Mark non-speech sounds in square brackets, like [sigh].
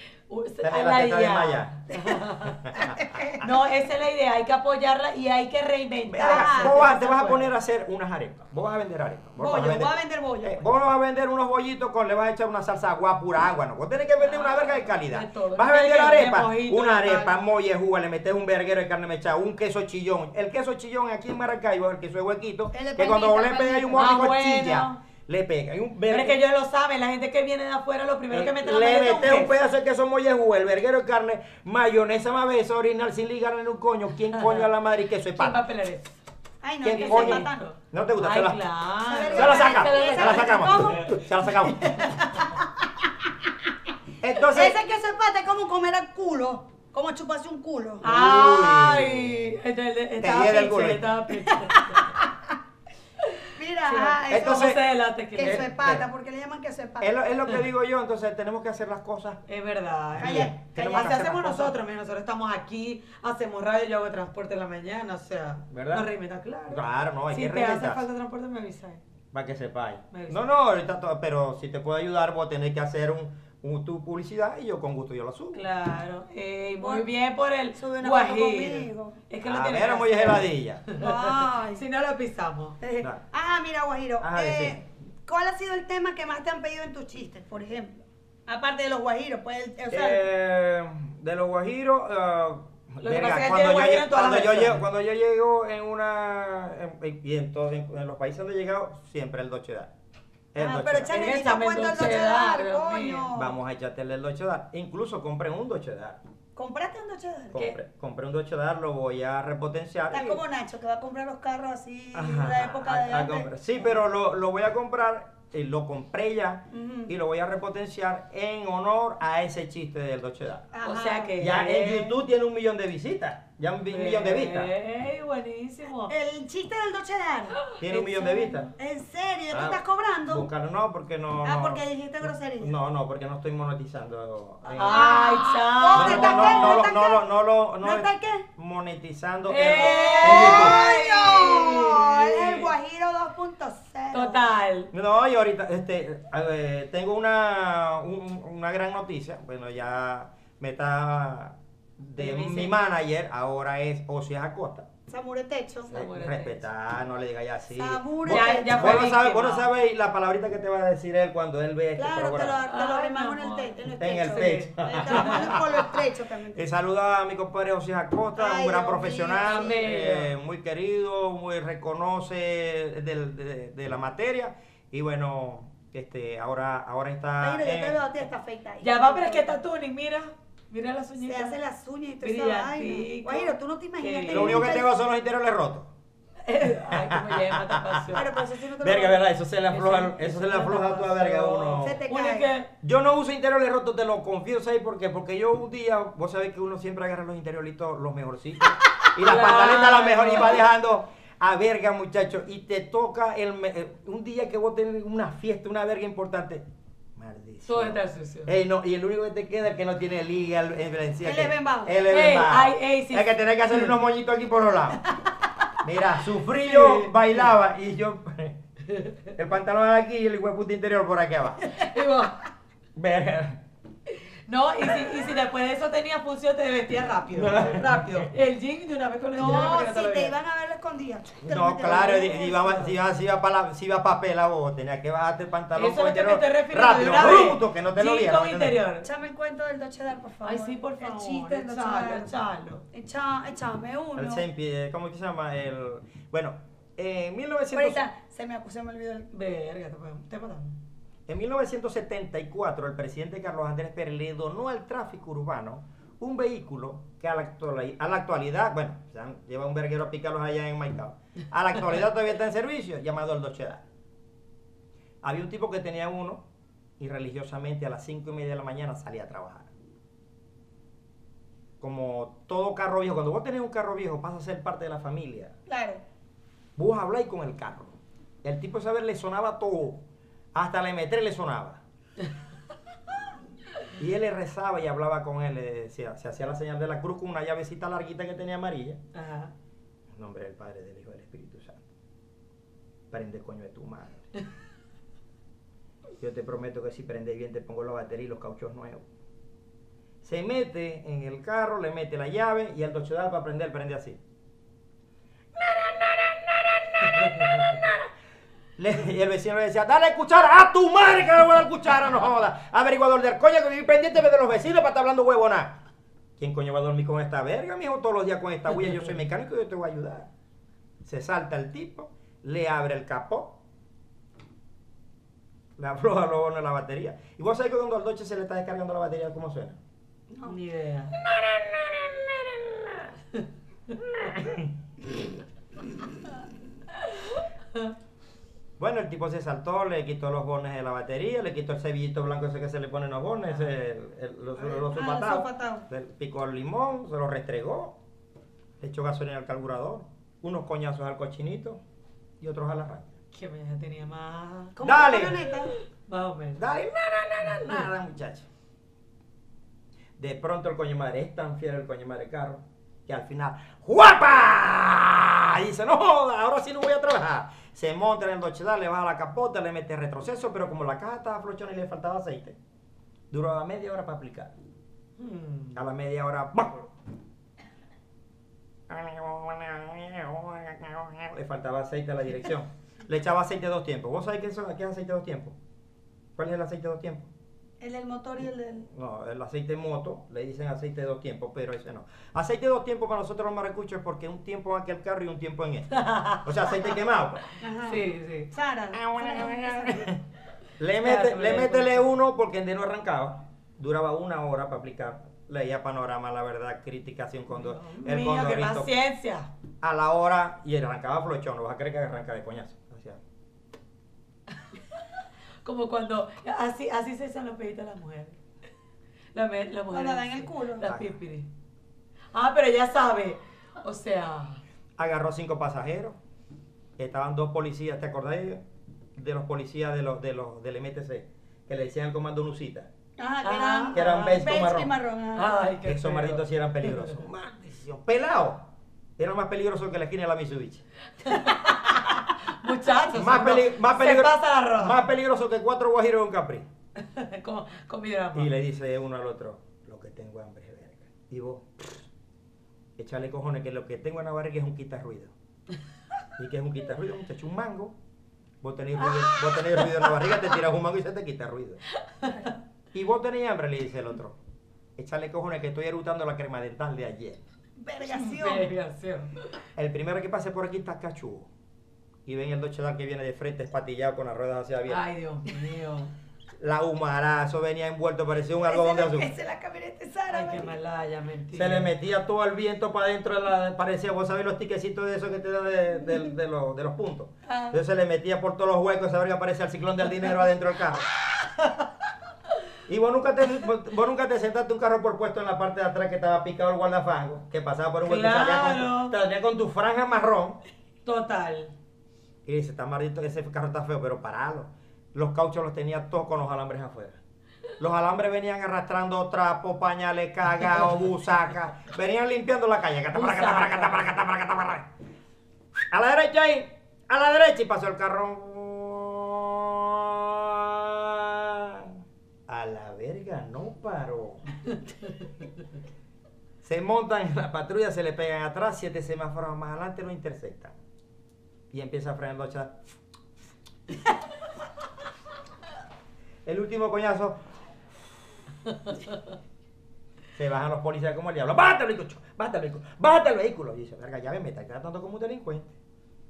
Uh, se- Tener a la teta idea. desmayada. No, esa es la idea, hay que apoyarla y hay que Verga, reinventarse. vos vas- Eso te se vas a puede. poner a hacer unas arepas. Vos vas a vender arepas. Vos vas Bollo, voy a vender bollo. pues. Eh, vos vas a vender unos bollitos con le vas a echar una salsa agua pura agua, no. Vos tenés que vender una verga de calidad. Ah, De todo. Vas a Tenés vender que vender arepa, mojito, una de arepa, tal. mollejúa, le metes un verguero de carne mechada, un queso chillón. El queso chillón aquí en Maracaibo, el queso de huequito, El de que cuando palmita, vos le pegas hay un palmita. mordisco Ah, bueno. chilla, le pega. Hay un Pero verga- es que ellos lo saben, la gente que viene de afuera, lo primero que mete la le mano es metes un queso. pedazo de queso mollejú, el verguero de carne, mayonesa mabeza, original sin ligarle en un coño. ¿Quién coño a la madre y queso de ¿Quién va pata? a pelear eso? Ay, no, ¿Quién que soy coño? patano. No te gusta, Ay, se la, claro. se la sacamos, Esa- se la sacamos, ¿cómo? se la sacamos. Entonces, Ese queso de pata es como comer a culo. Como chuparse un culo. Ah, Ay, entonces, estaba hiede el pinche, culo. estaba [laughs] pinche. Mira, ajá, eso Entonces- Entonces, se delata que queso de eh, pata, eh. ¿por qué le llaman queso de pata? es lo, es lo que digo yo, entonces tenemos que hacer las cosas. Es verdad. Calla, Bien. calla. Así hacemos Las cosas. nosotros, mira, nosotros estamos aquí, hacemos radio, yo hago transporte en la mañana, o sea, ¿Verdad? nos reinventamos, claro. Claro, no, hay si que te hace reinventarse. falta transporte, me avisas. Para que sepáis. Me avisa. No, no, ahorita todo, pero si te puedo ayudar, vos tenés que hacer un, un- tu publicidad y yo con gusto yo la subo. Claro. Ey, Eh, muy Bueno, bien por el sube una foto guajiro. conmigo. Es que lo A tiene ver, que muy hacer. [laughs] heladilla. Ay. Si no lo pisamos. Eh, No. Ajá, mira, Guajiro. Ajá, eh, ¿Cuál ha sido el tema que más te han pedido en tus chistes, por ejemplo? Aparte de los guajiros, pues, el- o sea, Eh, de los guajiros. ah, Lo que verga, pasa es que cuando, tiene yo, guajiro lle- en todas cuando las yo versiones. llego, cuando yo llego en una. en- y en, todos- en- en los países donde he llegado, siempre el dochedad. El ah, Dutch pero Edad. échale Ese necesito cuento al Mendoza Dutch Edad, Edad, Dios coño. mío. Vamos a echarle el dochedad. Incluso compré un dochedad. Compraste un Dutch Edad. ¿Qué? Compré, compré un dochedad, lo voy a repotenciar. Estás y- como Nacho, que va a comprar los carros así Ajá, de la época a- de a antes. comprar. Sí, pero lo, lo voy a comprar, eh, lo compré ya Ujú. y lo voy a repotenciar en honor a ese chiste del dochedad. Ajá. O sea Eh. que. Ya en YouTube tiene un millón de visitas. Ya un, vi- un millón de vistas. Ey, buenísimo. El chiste del Dutch Edad. Tiene un millón de vistas. ¿En serio? ¿Tú Ah, estás cobrando? Buscarlo no, porque no. Ah, no- porque dijiste grosería. Ah, No, no, porque no estoy monetizando. eh, Ay, no, chao. ¿dónde no, está no, qué? no, ¿No lo- está no qué? lo- no lo- ¿No está qué? monetizando. en- ¡Eh! en YouTube. ¡Coño! Es el Guajiro 2.0. Total. No, y ahorita este, a ver, tengo una, un- una gran noticia. Bueno, ya me está de Me dice. mi manager, ahora es Osias Acosta. Samure Techo. Sí. este Samure Respetar, no le digas ya así. Samure Vos- Ya- ya vos, fue no sabes, vos no víctima. sabes la palabrita que te va a decir él cuando él ve este Claro, te programa. lo, te lo Ay, arrimamos mi en el amor. techo. En el En techo. el techo. Eh, Te lo mando por lo estrecho [laughs] también. Eh, saluda a mi compadre José Acosta, Ay, un gran Dios profesional, mío. eh, muy querido, muy reconoce del- de, de la materia. Y bueno, este, ahora, ahora está. Ay, no, yo te en- veo a ti, está afeita ahí. Ya va, pero es que está tuning, mira. Mira las Se uñitas. hace las uñas y toda esa vaina. Brillantico. Guajiro, tú no te imaginas Qué que lo bien. único que tengo son los interiores rotos. [laughs] Ay, cómo lleva tan pasión. Pero pues, por eso sí no te lo- Verga, ¿verdad? Eso se le Eso- afloja, eso, eso se le no te afloja a toda pasó. verga a uno. Se te Uno cae. que- Yo no uso interiores rotos, te lo confieso ahí, porque porque yo un día, vos sabés que uno siempre agarra los interioritos los mejorcitos y las Claro. pantaletas las mejor y va dejando a verga, muchacho, y te toca el me- eh, un día que vos tenés una fiesta, una verga importante. Todo Maldición. está sucio. Ey, no, y el único que te queda es el que no tiene liga, el el Valencia. El que- Eben Bauer. El Eben Ey, Bauer. ay, ey, sí, Es que sí. tenés que hacerle unos moñitos aquí por los lados. [laughs] Mira, sufrí yo, bailaba y yo. [laughs] El pantalón aquí y el hueputa interior por aquí abajo. Y vos, Verga. no, y si, y si después de eso tenía función, te vestías rápido. rápido. [laughs] El jean de una vez con el jean, No, porque si te lo te veías. iban a ver la escondida. te lo No, metían claro, en y- el y bolso. iba, si iba, si iba para si iba pa' pela vos, tenías que bajarte el pantalón Eso por es lo que me interior. estoy refiriendo. rápido, de una vez. bruto, que no te lo Jean vieran. con ¿me entendés? interior. Échame el cuento del Dolce Dar, por favor. Ay, sí, por favor. El chiste del Dolce échalo, Dar. échalo. Echa- Échame uno. El Sempi, eh, ¿cómo que se llama? El, bueno, en 1900 Ahorita se me, se me olvidó el... Verga, te podemos- te matamos. En 1974, el presidente Carlos Andrés Pérez le donó al tráfico urbano un vehículo que a la, actuali- a la actualidad, bueno, se han- lleva un verguero a picarlos allá en Maicao, a la actualidad todavía está en servicio, llamado el Dochedad. Había un tipo que tenía uno y religiosamente a las 5 y media de la mañana salía a trabajar. Como todo carro viejo, cuando vos tenés un carro viejo, pasa a ser parte de la familia. Claro. Vos habláis con el carro. El tipo, saber, le sonaba todo. Hasta la M3 le sonaba. Y él le rezaba y hablaba con él. Le decía, se hacía la señal de la cruz con una llavecita larguita que tenía amarilla. Ajá. En nombre del Padre, del Hijo y del Espíritu Santo. Prende coño de tu madre. Yo te prometo que si prendes bien te pongo la batería y los cauchos nuevos. Se mete en el carro, le mete la llave y el dochedal para prender, prende así. Le- y el vecino le decía, dale cuchara a tu madre que no le voy a dar cuchara, no jodas. Averiguador del coño que viví pendiente de los vecinos para estar hablando huevona. ¿Quién coño va a dormir con esta verga, mijo? Todos los días con esta bulla, yo soy mecánico y yo te voy a ayudar. Se salta el tipo, le abre el capó, le afloja los bonos de la batería. Y vos sabés que cuando al doche se le está descargando la batería, ¿cómo suena? No. Ni idea. Bueno, el tipo se saltó, le quitó los bones de la batería, le quitó el cebillito blanco ese que se le pone en los bones, ese, el, el- los, los, Ah, sulfatados. sulfatados. Le picó el limón, se lo restregó, le echó gasolina al carburador, unos coñazos al cochinito y otros a la raya. Que me ya tenía más. Como Dale. una camioneta. Más o menos. Dale, nada, nada, nada, muchacho. De pronto el coño madre es tan fiel el coño madre carro que al final, ¡guapa! Y Dice, no joda, ahora sí no voy a trabajar. Se monta en el dochedal, le baja la capota, le mete retroceso, pero como la caja estaba flochona y le faltaba aceite, duraba media hora para aplicar. Hmm. A la media hora, ¡pum! Le faltaba aceite a la dirección. Le echaba aceite dos tiempos. ¿Vos sabés qué es, eso- qué es aceite dos tiempos? ¿Cuál es el aceite dos tiempos? El del motor y el del... No, el aceite moto, le dicen aceite de dos tiempos, pero ese no. Aceite de dos tiempos para nosotros los maracuchos es porque un tiempo en aquel carro y un tiempo en este. O sea, aceite [laughs] quemado. pues. Ajá. Sí, sí. Sara. Ah, Ah, Le, mete, le métele uno porque de no arrancaba. Duraba una hora para aplicar. Leía panorama, la verdad, criticación con dos. El Mío, qué condorito paciencia. a la hora y arrancaba flochón. No vas a creer que arranca de coñazo. Hacía- Como cuando. Así, así se echan los peditos las mujeres. [laughs] La, me- la mujer. la dan en el culo. Las pípiris. Ah, pero ya sabe. O sea. agarró cinco pasajeros, estaban dos policías, ¿te acordás de, de los policías de los, de los del MTC? Que le decían al comando Lucita. Ajá, que Ajá. eran... Que eran beige con beige y marrón. marrón. ajá. Ay, qué Esos feo. malditos sí eran peligrosos. Maldición. Pelado. Era más peligroso que la esquina de la Mitsubishi. [laughs] Muchachos, Más, no, peli- más, se peligro- pasa la roja. más peligroso que cuatro guajiros en un capri. [laughs] con, con mi drama. Y le dice uno al otro, lo que tengo hambre es verga. Y vos, échale cojones, que lo que tengo en la barriga es un quitarruido. ¿Y qué es un quitarruido, muchacho? Un mango. Vos tenés ruido, vos tenés ruido en la barriga, te tiras un mango y se te quita ruido. Y vos tenés hambre, le dice el otro. Échale cojones que estoy erutando la crema dental de ayer. Vergación. El primero que pase por aquí está cachudo. Y ven el Dochedan que viene de frente, espatillado con las ruedas hacia abiertas. Ay, Dios mío. La humara, eso venía envuelto, parecía un algodón de Esa azúcar. es la camioneta de Ay, Sara. qué marico. malaya, mentira. Se le metía todo el viento para adentro, de la, parecía, vos sabés, los tiquecitos de esos que te dan de, de- de los, de los puntos. Ah. Entonces se le metía por todos los huecos, esa verga parecía el ciclón del dinero adentro del carro. Y vos nunca, te, vos, vos nunca te sentaste un carro por puesto en la parte de atrás que estaba picado el guardafango, que pasaba por un hueco y salía Claro. con, tu- salía con tu franja marrón. Total. Y dice, está maldito, ese carro está feo, pero paralo. Los cauchos los tenía todos con los alambres afuera. Los alambres venían arrastrando trapos, pañales, cagados, busaca. Venían limpiando la calle. Cata, para, cata, para, cata, para, cata, para, cata, para. A la derecha ahí. A la derecha. Y pasó el carro. A la verga, no paró. Se montan en la patrulla, se le pegan atrás, siete semáforos más adelante lo intersectan. Y empieza a frenar los chas. El último coñazo. Se bajan los policías como el diablo. ¡Bájate el vehículo! ¡Bájate el vehículo! ¡Bájate el vehículo! Y dice, verga, ya ven, me está tratando como un delincuente.